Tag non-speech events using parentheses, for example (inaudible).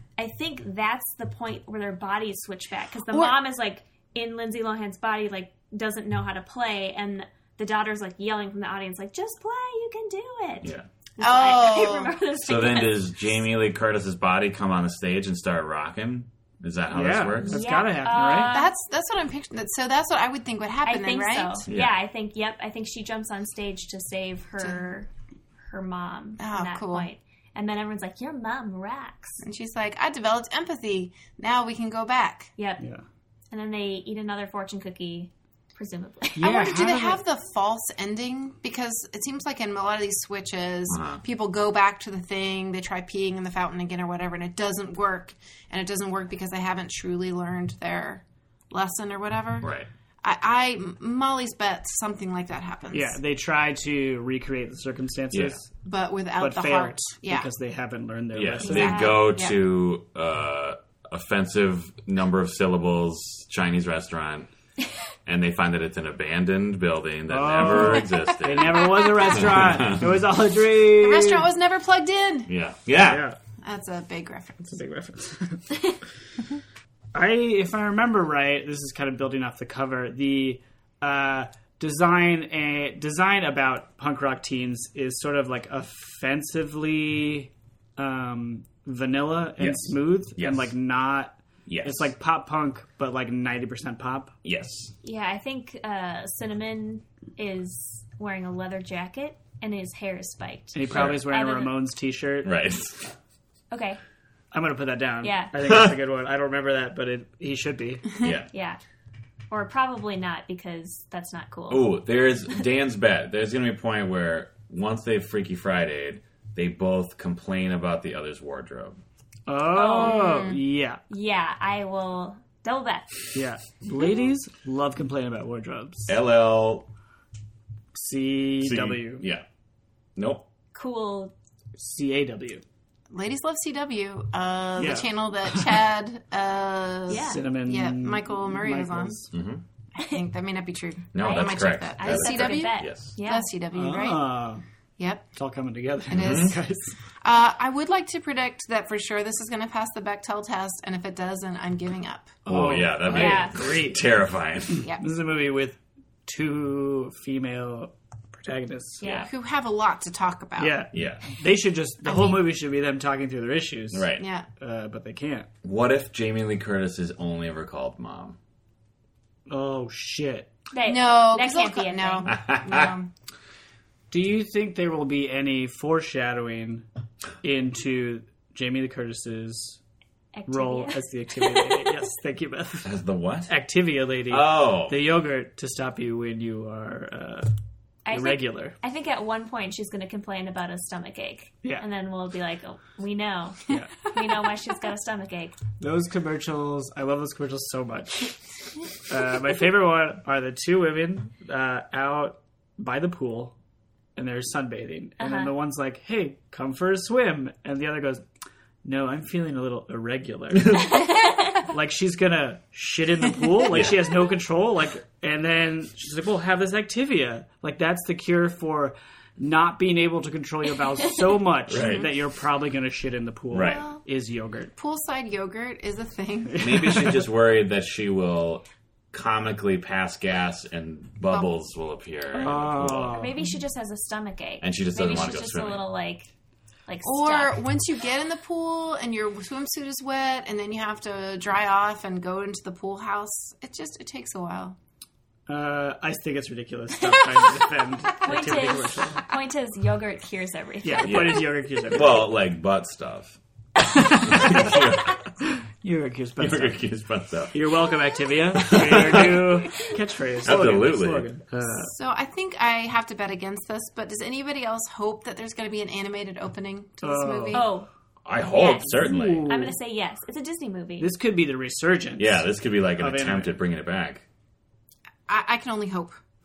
I think that's the point where their bodies switch back because the Or- mom is like in Lindsay Lohan's body, like doesn't know how to play, and the daughter's like yelling from the audience, like, "Just play, you can do it." Yeah. So (laughs) I- I Oh. remember this So then, because- does Jamie Lee Curtis's body come on the stage and start rocking? Is that how Yeah. this works? That's Yeah, gotta happen, uh, right? That's that's what I'm picturing. That- So that's what I would think would I happen think then, right? so. Yeah. Yeah. I think. Yep, I think she jumps on stage to save her her mom. Oh, at that cool. point. And then everyone's like, "Your mom rocks." And she's like, I developed empathy. Now we can go back. Yep. Yeah. And then they eat another fortune cookie, presumably. Yeah, I wonder, how do they does it- have the false ending? Because it seems like in a lot of these switches, Uh-huh. people go back to the thing, they try peeing in the fountain again or whatever, and it doesn't work. And it doesn't work because they haven't truly learned their lesson or whatever. Right. I, I M- Molly's bet something like that happens. Yeah, they try to recreate the circumstances, But without but the fail heart. Yeah. because they haven't learned their Yes, lesson. they Exactly. go Yeah. to uh, offensive number of syllables Chinese restaurant, and they find that it's an abandoned building that Oh. never existed. (laughs) It never was a restaurant. it was all a dream. the restaurant was never plugged in. yeah. yeah, Yeah, That's a big reference. it's a big reference. (laughs) I, if I remember right, this is kind of building off the cover. The uh, design a design about punk rock teens is sort of like offensively um, vanilla and Yes. smooth, Yes. and like not. Yes, It's like pop punk, but like ninety percent pop. yes, yeah, I think uh, Cinnamon is wearing a leather jacket and his hair is spiked. And he probably is wearing a Other than- Ramones T-shirt. right. Okay. I'm gonna put that down. Yeah. I think (laughs) that's a good one. I don't remember that, but it, he should be. yeah. Yeah. Or probably not because that's not cool. Oh, there's Dan's bet. There's gonna be a point where once they've Freaky Friday, they both complain about the other's wardrobe. Oh, yeah, Yeah, I will double that. yeah. Ladies love complaining about wardrobes. LL E CW, Yeah. Nope. Cool. CAW, Ladies Love CW, uh, Yeah. the channel that (laughs) Chad, uh, Yeah. cinnamon. Yeah, Michael Murray was on. Michael's. I think that may not be true. No, I that's might correct. check that. That Is is That's a good CW? bet. Yes. Yeah. That's CW, right? Ah, Yep. it's all coming together. It is. (laughs) guys. Uh, I would like to predict that for sure this is going to pass the Bechtel test, and if it doesn't, I'm giving up. Oh, yeah, that'd be Yeah. great. (laughs) terrifying. Yep. (laughs) This is a movie with two female protagonists. yeah. Who have a lot to talk about. yeah. Yeah. They should just the whole movie should be them talking through their issues. Right. Yeah. Uh, but they can't. What if Jamie Lee Curtis is only ever called (laughs) mom? Oh shit. That- No, that 'cause they'll can't be co- a no. (laughs) thing. No. Do you think there will be any foreshadowing into Jamie Lee Curtis's role Activia. as the Activia (laughs) Lady? yes, thank you, Beth. As the what? Activia Lady, Oh. the yogurt to stop you when you are uh, I think- irregular. I think at one point she's going to complain about a stomach ache. Yeah. And then we'll be like, oh, we know. Yeah. (laughs) we know why she's got a stomach ache. Those commercials, I love those commercials so much. uh, my favorite one are the two women uh, out by the pool and they're sunbathing. And then Uh-huh. the one's like, hey, come for a swim. And the other goes, no, I'm feeling a little irregular. like she's gonna shit in the pool. Like she has no control. Like, and then she's like, well, have this Activia. Like that's the cure for. Not being able to control your bowels so much Right. that you're probably going to shit in the pool Right. is yogurt. Poolside yogurt is a thing. Maybe she's (laughs) just worried that she will comically pass gas and bubbles will appear. in the pool. Maybe she just has a stomach ache. And she just Maybe doesn't wanna she's go just swimming. a little like, like Or stuck. once you get in the pool and your swimsuit is wet, and then you have to dry off and go into the pool house, it just it takes a while. Uh, I think it's ridiculous. Stop trying to (laughs) defend Point activity is, commercial. point is, yogurt cures everything. Yeah, the point is yogurt cures everything. Well, like butt (laughs) stuff. Yogurt cures best. Burger King's butt stuff. You're (laughs) welcome, Activia. for Your new catchphrase. Slogan, Absolutely. slogan. Uh, So I think I have to bet against this, but does anybody else hope that there's going to be an animated opening to this Oh. movie? (laughs) Oh, I hope, Yes. certainly. Ooh. I'm going to say yes. It's a Disney movie. this could be the resurgence. Yeah, this could be like an Of anime. attempt at bringing it back. I, I can only hope.